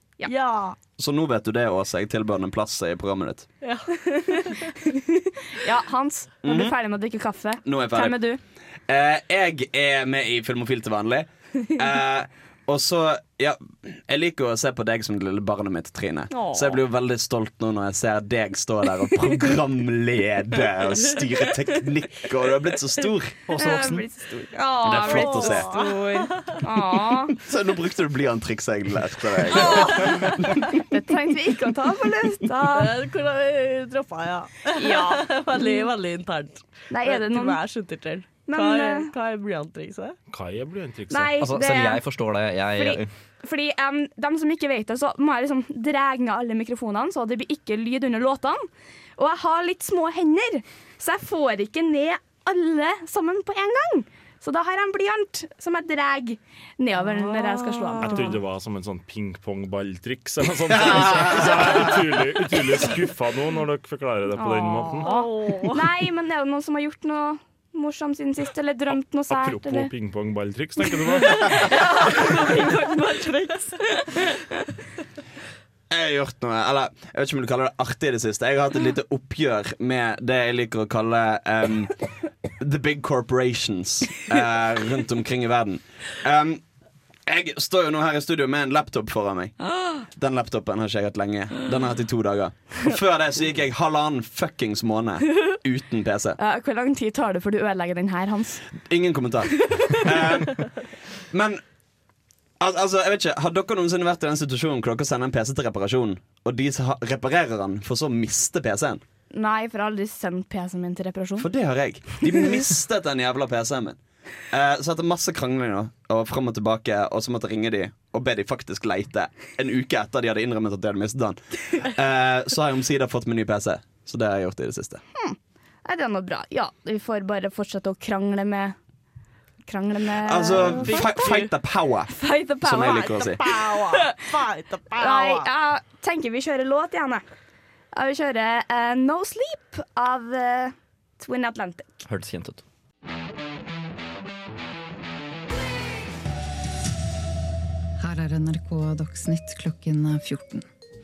Ja. Ja. Så nå vet du det, Åse. Jeg tilbød en plass i programmet ditt. Ja, Hans. Nå er du ferdig med å drikke kaffe. Mhm. Nå er jeg Hvem er ferdig. du? Eh, jeg er med i Filmofil til vanlig. Eh, og så Ja, jeg liker å se på deg som det lille barnet mitt, Trine. Åh. Så jeg blir jo veldig stolt nå når jeg ser deg stå der og programlede og styre teknikk, og du har blitt så stor. Eh, Også Jeg Eh, voksen. blir så stor. Det er flott å se. Stor. Åh, Så nå brukte du blyantrikset jeg lærte deg. det trengte vi ikke å ta på lufta. Eh, Hvordan vi droppa, ja. Ja. Veldig, veldig internt. Nei, Mm. er det Til noen meg er skjøntertøll. Men, Hva er, eh, hva er blyanttrikset? Hva er blyantrikset? Nei, Altså, det selv jeg forstår det. Jeg, Fordi- Fordi em, dem som ikke vet det, så må jeg liksom dregne alle mikrofonene, så det blir ikke lyd under låtene. Og jeg har litt små hender, så jeg får ikke ned alle sammen på en gang. Så da har jeg en blyant som jeg drar nedover når jeg skal slå Jeg av. trodde det var som en sånn pingpongballtriks eller noe sånt. Så jeg er utrolig, utrolig skuffa nå når dere forklarer det på den måten. Nei, men er det noen som har gjort noe morsomt siden sist, eller drømt noe sært? Apropos Eller? pingpongballtriks, tenker du på? Jeg har gjort noe, eller jeg vet ikke om du kaller det artig i det siste. Jeg har hatt et lite oppgjør med det jeg liker å kalle em, the big corporations eh, rundt omkring i verden. Em, jeg står jo nå her i studio med en laptop foran meg. Den laptopen har ikke jeg hatt lenge. Den har jeg hatt i to dager. Og før det så gikk jeg halvannen fuckings måned uten PC. Eh, hvor lang tid tar det før du ødelegger den her, Hans? Ingen kommentar. Em, men al altså, jeg vet ikke, Har dere noensinne vært i den situasjonen hvor dere sender en PC til reparasjon, og de som ha- reparerer den, for så å miste PC-en? Nei, for jeg har aldri sendt PC-en min til reparasjon. For det har jeg. De mistet den jævla PC-en min. Eh, så etter masse krangling nå, og fram og tilbake, og så måtte jeg ringe de og be de faktisk leite. En uke etter de hadde innrømmet at de hadde mistet den. Eh, så har jeg omsider fått min nye PC. Så det har jeg gjort i det siste. Nei, det er noe bra. Ja, vi får bare fortsette å krangle med kranglende Altså, fi- fight the power, Fight the som power. jeg liker å si. Fight the Nei, jeg tenker vi kjører låt igjen, jeg. Ja, vi kjører eh, No Sleep av eh, Twin Atlantic. Hørtes kjent ut. Her er NRK Dagsnytt klokken 14.